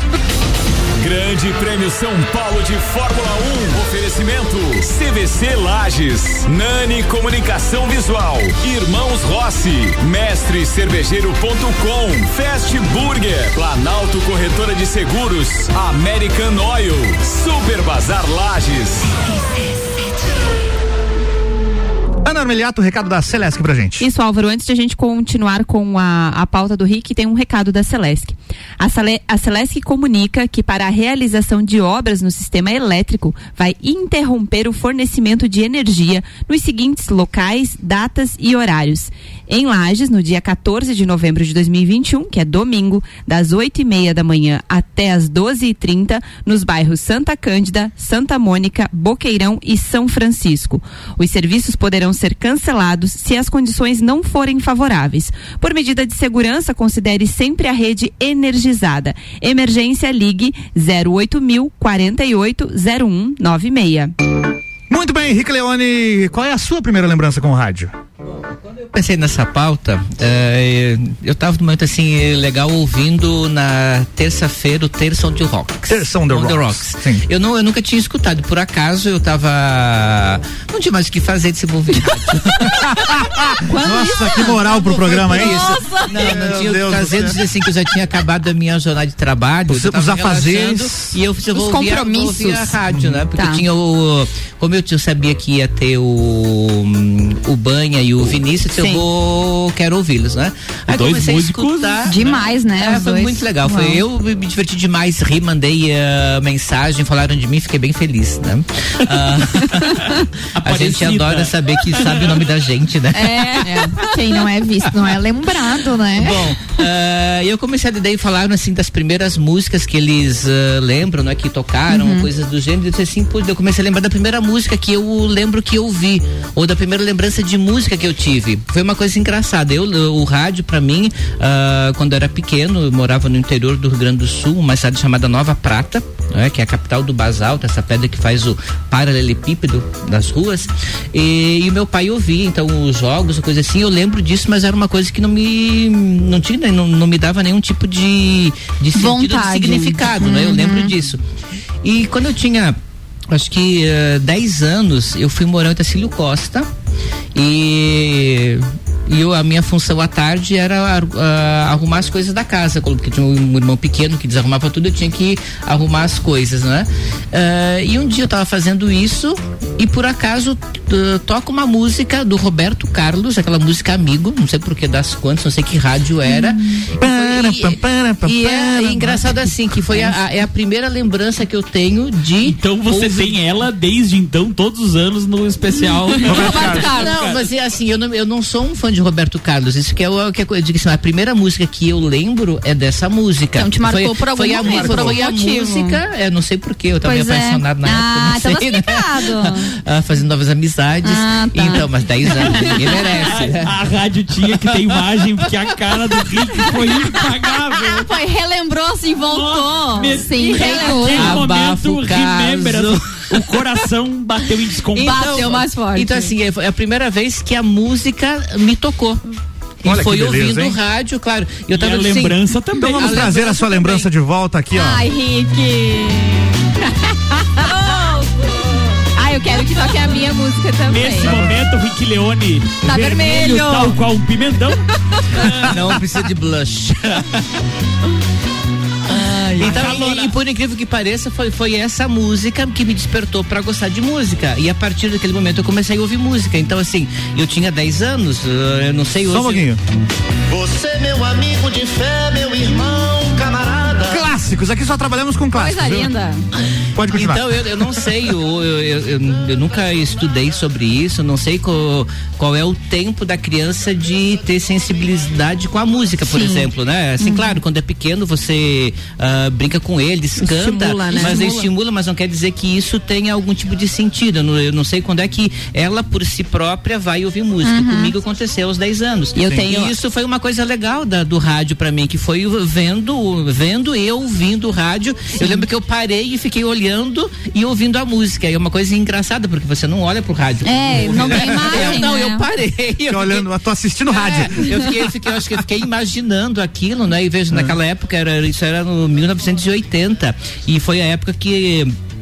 Grande Prêmio São Paulo de Fórmula 1. Oferecimento CVC Lages, Nani Comunicação Visual, Irmãos Rossi, Mestre Cervejeiro.com, Fast Burger, Planalto Corretora de Seguros, American Oil, Super Bazar Lages. Ana Armeliato, recado da Celesc pra gente. Isso, Álvaro, antes de a gente continuar com a, a pauta do RIC, tem um recado da Celesc. A, Sale, a Celesc comunica que para a realização de obras no sistema elétrico, vai interromper o fornecimento de energia nos seguintes locais, datas e horários. em Lages, no dia 14 de novembro de 2021, que é domingo, das 8h30 da manhã até as 12h30, nos bairros Santa Cândida, Santa Mônica, Boqueirão e São Francisco. Os serviços poderão ser cancelados se as condições não forem favoráveis. Por medida de segurança, considere sempre a rede energizada. Emergência Ligue 08000 480196. Muito bem, Henrique Leone, qual é a sua primeira lembrança com o rádio? Eu pensei nessa pauta, eh, eu tava no momento assim, eh, legal ouvindo na terça-feira o Terça on the Rocks. Terça on the Rocks, sim. Eu, não, eu nunca tinha escutado, por acaso eu tava. Não tinha mais o que fazer de se envolver. Nossa, que moral pro programa, hein? Nossa, não, Meu não tinha o Deus que do fazer, céu. dizer assim que eu já tinha acabado a minha jornada de trabalho. Os- eu tava os afazeres. relaxando E eu, eu Os vou ouvir, a- vou ouvir a compromissos. rádio, né? Porque Tá. tinha o. Como eu, tinha- eu sabia que ia ter o. O Banha e o Vinícius, eu Sim. vou. Quero ouvi-los, né? Aí Dois comecei a músicos, escutar. Demais, né, É, os foi dois. muito legal. Foi Uau. eu me diverti demais, ri, mandei eh, mensagem, falaram de mim, fiquei bem feliz, né? Ah, a gente Aparecida. adora saber que sabe o nome da gente, né? É, quem não é visto não é lembrado, né? Bom, ah, eu comecei a daí falaram assim das primeiras músicas que eles ah, lembram, né? Que tocaram, Uhum. coisas do gênero. Eu disse assim, pô, eu comecei a lembrar da primeira música que eu lembro que eu ouvi, ou da primeira lembrança de música que eu tive. Foi uma coisa engraçada. Eu, o rádio, pra mim, ah, quando eu era pequeno, eu morava no interior do Rio Grande do Sul, uma cidade chamada Nova Prata, né, que é a capital do basalto, essa pedra que faz o paralelepípedo das ruas. E, e o meu pai ouvia, então, os jogos, coisa assim. Eu lembro disso, mas era uma coisa que não me. não tinha, né, não, não me dava nenhum tipo de, de sentido, de Vontade. significado, né? Eu lembro disso. E quando eu tinha. Acho que eh, 10 anos eu fui morar em Tacílio Costa e, e eu, a minha função à tarde era ar- ah, arrumar as coisas da casa, como- porque tinha um irmão pequeno que desarrumava tudo, eu tinha que arrumar as coisas, né? Ah, e um dia eu tava fazendo isso e por acaso t- toca uma música do Roberto Carlos, aquela música Amigo, não sei por que das quantas, não sei que rádio era. E, foi- e- e é engraçado assim, que foi a, a- é a primeira lembrança que eu tenho de. Então você tem ela desde então, todos os anos, no especial. Não, mas é assim, eu não, eu não sou um fã de Roberto Carlos. Isso que é o que é, co- eu digo assim, a primeira música que eu lembro é dessa música. Então te marcou foi, por algum foi a, mu- momento, foi por algum a motivo. música, é, não sei porquê, eu tava Pois meio é. apaixonado na Ah, então Ah, época, não tá sei, né? explicado. Ah, fazendo novas amizades. tá. Então, mas 10 anos, ninguém merece. né? A rádio tinha que ter imagem, porque a cara do Rick foi impagável. Foi, relembrou assim, voltou. Me- Sim, voltou. Naquele Abafo momento, remember, caso. assim, o coração bateu em desconforto. Então, Então, assim, é- foi a primeira vez que a música me tocou. E Olha que foi beleza, ouvindo hein? rádio, claro. Eu E tava a assim, lembrança também. Então vamos trazer a sua lembrança de volta aqui, ó. Ai, Rick. Ah, eu quero que toque a minha música também. Nesse momento, o Rick Leone Tá vermelho. tal qual um pimentão. Não precisa de blush. Então, e, e por incrível que pareça, foi, foi essa música que me despertou pra gostar de música. E a partir daquele momento eu comecei a ouvir música. Então, assim, eu tinha 10 anos, uh, eu não sei hoje. Só um pouquinho. Você, meu amigo de fé, meu irmão, camarada. Clássicos, aqui só trabalhamos com clássicos. viu? Pode continuar. Então, eu, eu não sei, eu, eu, eu- eu- eu nunca estudei sobre isso, não sei co- qual é o tempo da criança de ter sensibilidade com a música, por Sim. Uhum. exemplo, né? Assim, claro, quando é pequeno você ah, brinca com eles, canta, Estimula, né? mas Estimula. estimula, mas não quer dizer que isso tenha algum tipo de sentido. Eu não, eu não sei quando é que ela por si própria vai ouvir música. Uhum. Comigo aconteceu aos 10 anos. E eu tenho- E isso foi uma coisa legal da- do rádio pra mim, que foi o- vendo, vendo e ouvindo o rádio. Eu lembro que eu parei e fiquei olhando e ouvindo a música. E é uma coisa engraçada, porque você não olha pro rádio. É, não tem Eu, imagem, não, né? eu parei. Eu olhando, eu tô assistindo rádio. Eu fiquei, eu fiquei- eu acho que eu fiquei imaginando aquilo, né? E vejo, naquela época, era, isso era no 1980. E foi a época que.